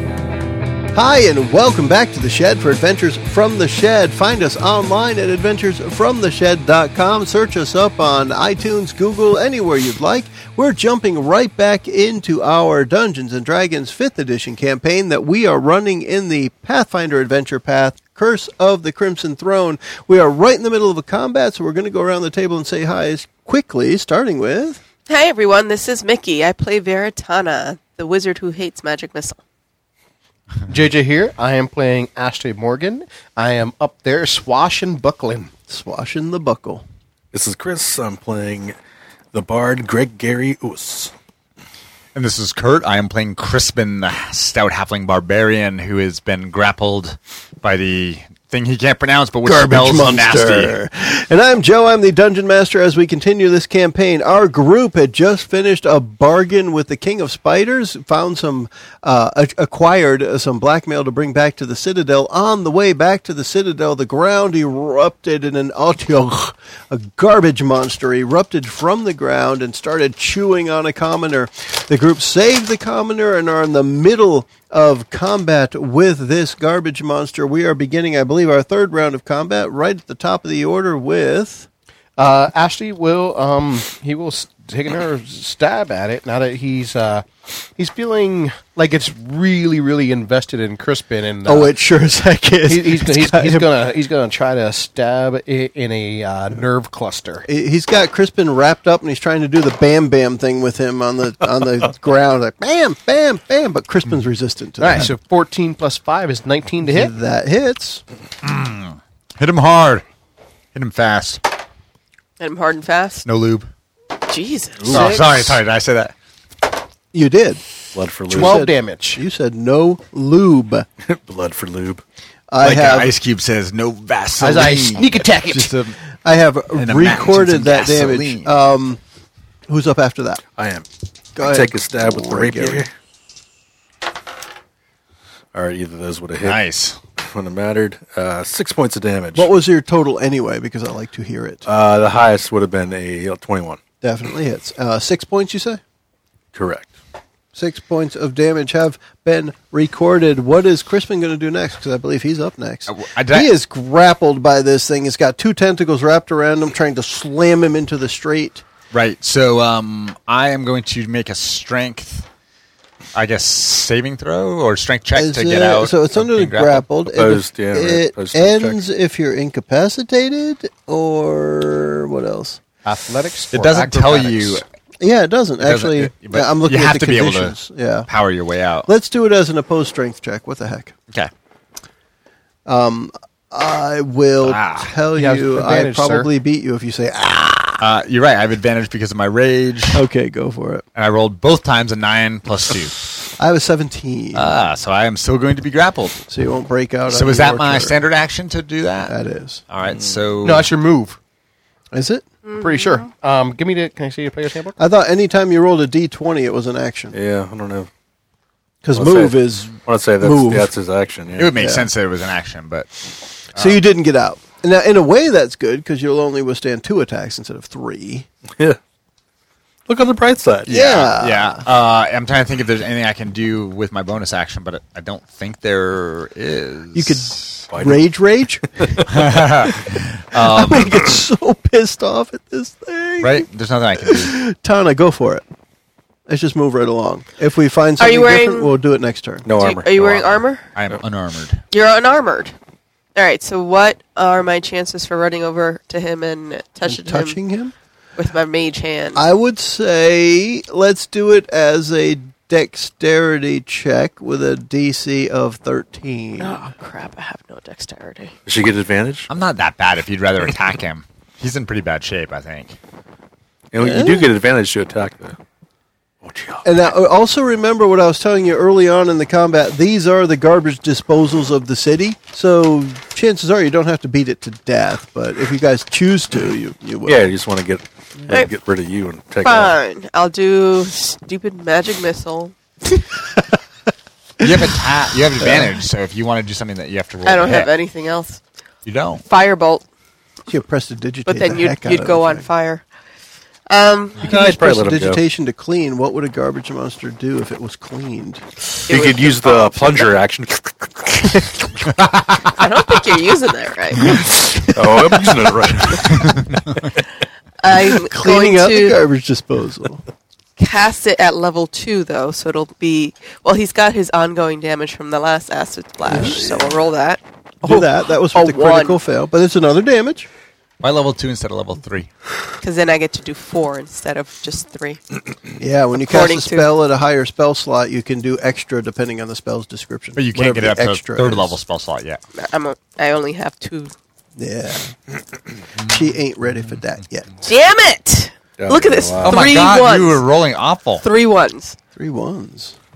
Hi, and welcome back to The Shed for Adventures from The Shed. Find us online at adventuresfromtheshed.com. Search us up on iTunes, Google, anywhere you'd like. We're jumping right back into our Dungeons and Dragons 5th edition campaign that we are running in the Pathfinder Adventure Path Curse of the Crimson Throne. We are right in the middle of a combat, so we're going to go around the table and say hi as quickly, starting with. Hi everyone, this is Mickey. I play Veritana, the wizard who hates magic missile. JJ here. I am playing Ashley Morgan. I am up there swash and buckling. Swashing the buckle. This is Chris. I'm playing the bard Greg Gary Oos. And this is Kurt. I am playing Crispin, the stout halfling barbarian who has been grappled by the thing he can't pronounce, but which Garbage smells Monster. nasty. And I'm Joe. I'm the Dungeon Master as we continue this campaign. Our group had just finished a bargain with the King of Spiders, found some, uh, ac- acquired uh, some blackmail to bring back to the Citadel. On the way back to the Citadel, the ground erupted in an Atyog, a garbage monster erupted from the ground and started chewing on a commoner. The group saved the commoner and are in the middle of combat with this garbage monster. We are beginning, I believe, our third round of combat right at the top of the order with. Uh, Ashley will um he will s- take another stab at it now that he's uh he's feeling like it's really really invested in Crispin and uh, oh, it sure as heck is. he- he's It's he's, got he's him- gonna he's gonna try to stab it in a uh, nerve cluster. he- He's got Crispin wrapped up, and he's trying to do the bam bam thing with him on the on the ground, like bam bam bam. But Crispin's resistant to All right, that. so fourteen plus five is nineteen to hit. that hits. Hit him hard. Hit him fast. And I'm hard and fast. No lube. Jesus. Oh, sorry, sorry. Did I say that? You did. Blood for lube. Twelve said- damage. You said no lube. Blood for lube. I like have uh, Ice Cube says, no Vaseline. As I sneak attack it. Just a- I have and a recorded match and some that damage. gasoline. Um, who's up after that? I am. Go I ahead. Take a stab with the Greg rapier. Gary. All right, either of those would have hit nice. when it mattered. Uh, six points of damage. What was your total anyway? Because I like to hear it. uh, the highest would have been a 21. Definitely hits. Uh, six points, you say? Correct. Six points of damage have been recorded. What is Crispin going to do next? Because I believe he's up next. Uh, w- I- did I- he is grappled by this thing. It's got two tentacles wrapped around him, trying to slam him into the street. Right. So um, I am going to make a strength, I guess, saving throw or strength check Is to get it- out. so it's of under the being grappled. and if Opposed, yeah, right, it opposed to the check. ends if you're incapacitated or what else? Athletics. It or doesn't tell acrobatics? you. Yeah, it doesn't actually. doesn't- it- but I'm looking you at have the to be able to- conditions. yeah, Power your way out. let's do it as an opposed strength check. What the heck? Okay. I will Ah. tell Yeah, you. I advantage, sir. probably beat you if you say. Ah. Uh, you're right. I have advantage because of my rage. Okay, go for it. and I rolled both times a nine plus two. I have a 17, ah, so I am still going to be grappled. so you won't break out. So on is your that my turn. standard action to do that? That is. All right. So No, that's your move. Is it? Pretty sure. Um, give me the. Can I see your player's handbook? I thought anytime you rolled a d20, it was an action. Yeah, I don't know. Because Let's move say- is. I want to say that's, Move. that's his action. Yeah. it would make Yeah. sense that it was an action, but So you didn't get out. Now, in a way, that's good because you'll only withstand two attacks instead of three. yeah. Look on the bright side. Yeah. yeah. Uh, I'm trying to think if there's anything I can do with my bonus action, but I don't think there is. You could Why not? rage, rage. I'm gonna get so pissed off at this thing. right? There's nothing I can do. Tana, go for it. Let's just move right along. If we find something you wearing- different, we'll do it next turn. No Do you- armor. are you No wearing armor? I am unarmored. You're unarmored. All right, so what are my chances for running over to him and touching, Touching him him? with my mage hand? I would say let's do it as a dexterity check with a DC of 13. oh crap, I have no dexterity. Does she get Uh, advantage? I'm not that bad. If you'd rather attack him, he's in pretty bad shape. I think. You, know, you do get advantage to attack, though. Georgia. And I also remember what I was telling you early on in the combat. These are the garbage disposals of the city, so chances are you don't have to beat it to death. But if you guys choose to, you you will. Yeah, you just want to get Hey. get rid of you and take off. Fine. I'll do stupid magic missile. You have a ta- you have advantage, so if you want to do something that you have to roll, I to don't have hit, anything else. You don't. Firebolt, You press the digitate. but then the you'd heck out you'd of go on everything. fire. Um, You No, can I'd use probably press let 'em go. digitation to clean. What would a garbage monster do if it was cleaned? You could use the plunger action. I don't think you're using that right. oh, I'm using it right. I'm Cleaning going out the to garbage disposal. cast it at level two, though, so it'll be. Well, he's got his ongoing damage from the last acid splash, so we'll roll that. Do that. That was a with the critical one. fail, but it's another damage. Why level two instead of level three? Because then I get to do four instead of just three. Yeah, when you cast According a to- spell at a higher spell slot, you can do extra depending on the spell's description. But you Whatever can't get it up the to extra third is. level spell slot yet. I'm a, I only have two. Yeah. she ain't ready for that yet. Damn it! Yeah, Look at wow. this. Oh my three god, ones. you were rolling awful. Three ones. Three ones.